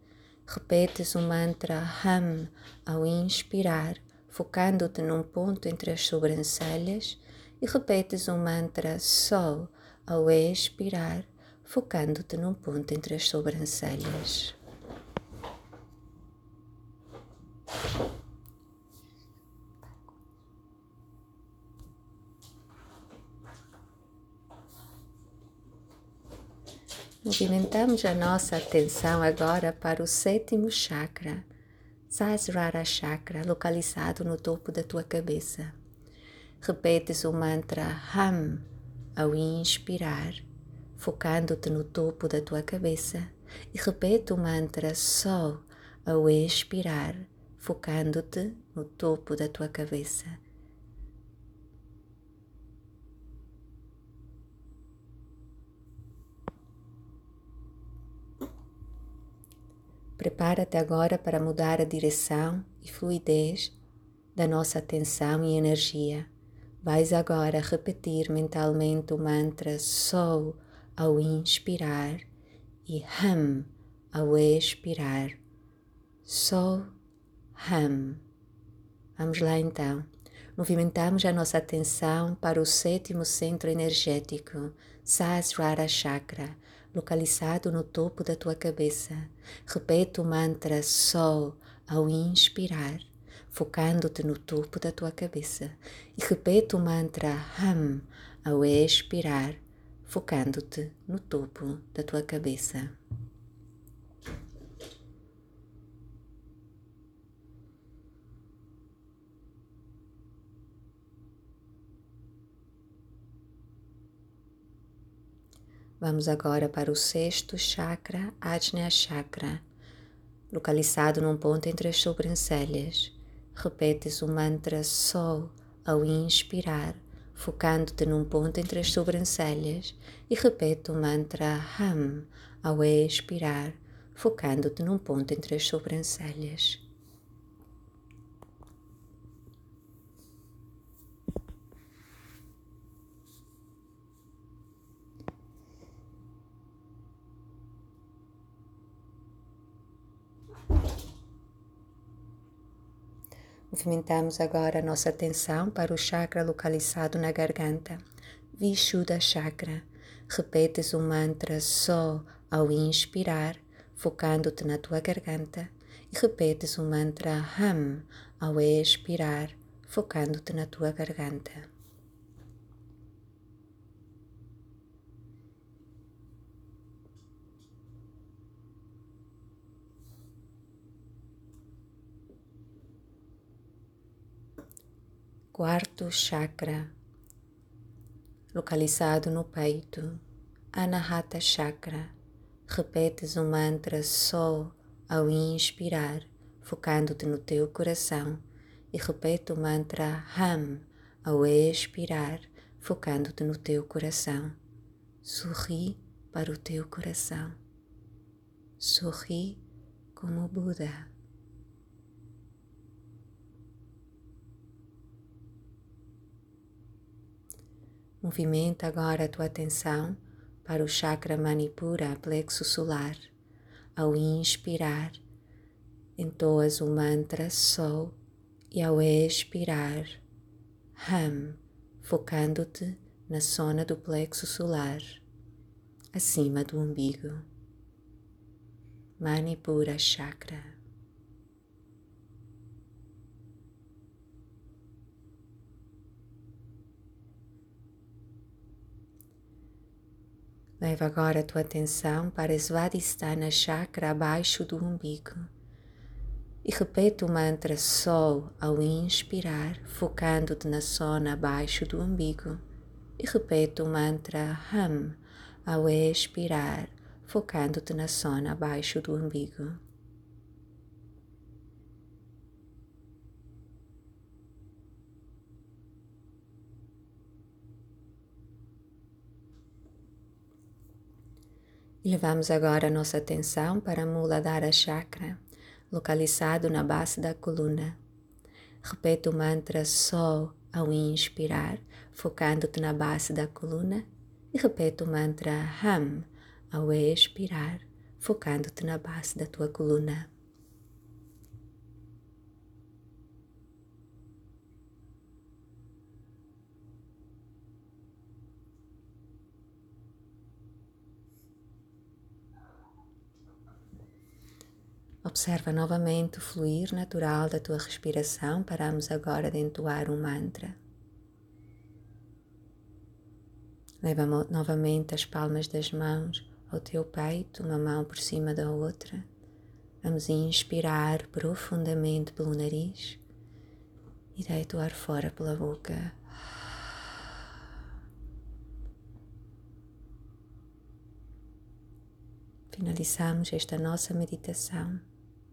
Repetes o mantra Ham ao inspirar, focando-te num ponto entre as sobrancelhas, e repetes o mantra Sol ao expirar, focando-te num ponto entre as sobrancelhas. Movimentamos a nossa atenção agora para o sétimo chakra, Sasrara Chakra, localizado no topo da tua cabeça. Repetes o mantra Ham ao inspirar, focando-te no topo da tua cabeça, e repete o mantra Sol ao expirar, focando-te no topo da tua cabeça. Prepara-te agora para mudar a direção e fluidez da nossa atenção e energia. Vais agora repetir mentalmente o mantra Sou ao inspirar e Ham ao expirar. Sou Ham. Vamos lá então. Movimentamos a nossa atenção para o sétimo centro energético, Sasrara Chakra localizado no topo da tua cabeça. Repete o mantra Sol ao inspirar, focando-te no topo da tua cabeça. E repete o mantra Ham ao expirar, focando-te no topo da tua cabeça. Vamos agora para o sexto chakra, Ajna Chakra, localizado num ponto entre as sobrancelhas. Repetes o mantra Sol ao inspirar, focando-te num ponto entre as sobrancelhas, e repete o mantra Ham ao expirar, focando-te num ponto entre as sobrancelhas. Movimentamos agora a nossa atenção para o chakra localizado na garganta, Vishuddha Chakra. Repetes o mantra só ao inspirar, focando-te na tua garganta, e repetes o mantra Ham ao expirar, focando-te na tua garganta. Quarto chakra, localizado no peito, Anahata Chakra. Repetes o mantra Sol ao inspirar, focando-te no teu coração, e repete o mantra Ham ao expirar, focando-te no teu coração. Sorri para o teu coração. Sorri como Buda. Movimenta agora a tua atenção para o chakra Manipura, plexo solar. Ao inspirar, entoas o mantra Sol e ao expirar, Ham, focando-te na zona do plexo solar, acima do umbigo. Manipura Chakra. Leva agora a tua atenção para Svadhisthana Chakra abaixo do umbigo e repete o mantra Sol ao inspirar, focando-te na zona abaixo do umbigo, e repete o mantra Ham ao expirar, focando-te na zona abaixo do umbigo. Levamos agora a nossa atenção para Muladhara Chakra, localizado na base da coluna. Repete o mantra Sol ao inspirar, focando-te na base da coluna, e repete o mantra Ham ao expirar, focando-te na base da tua coluna. Observa novamente o fluir natural da tua respiração. Paramos agora de entoar um mantra. Leva novamente as palmas das mãos ao teu peito, uma mão por cima da outra. Vamos inspirar profundamente pelo nariz e deita o ar fora pela boca. Finalizamos esta nossa meditação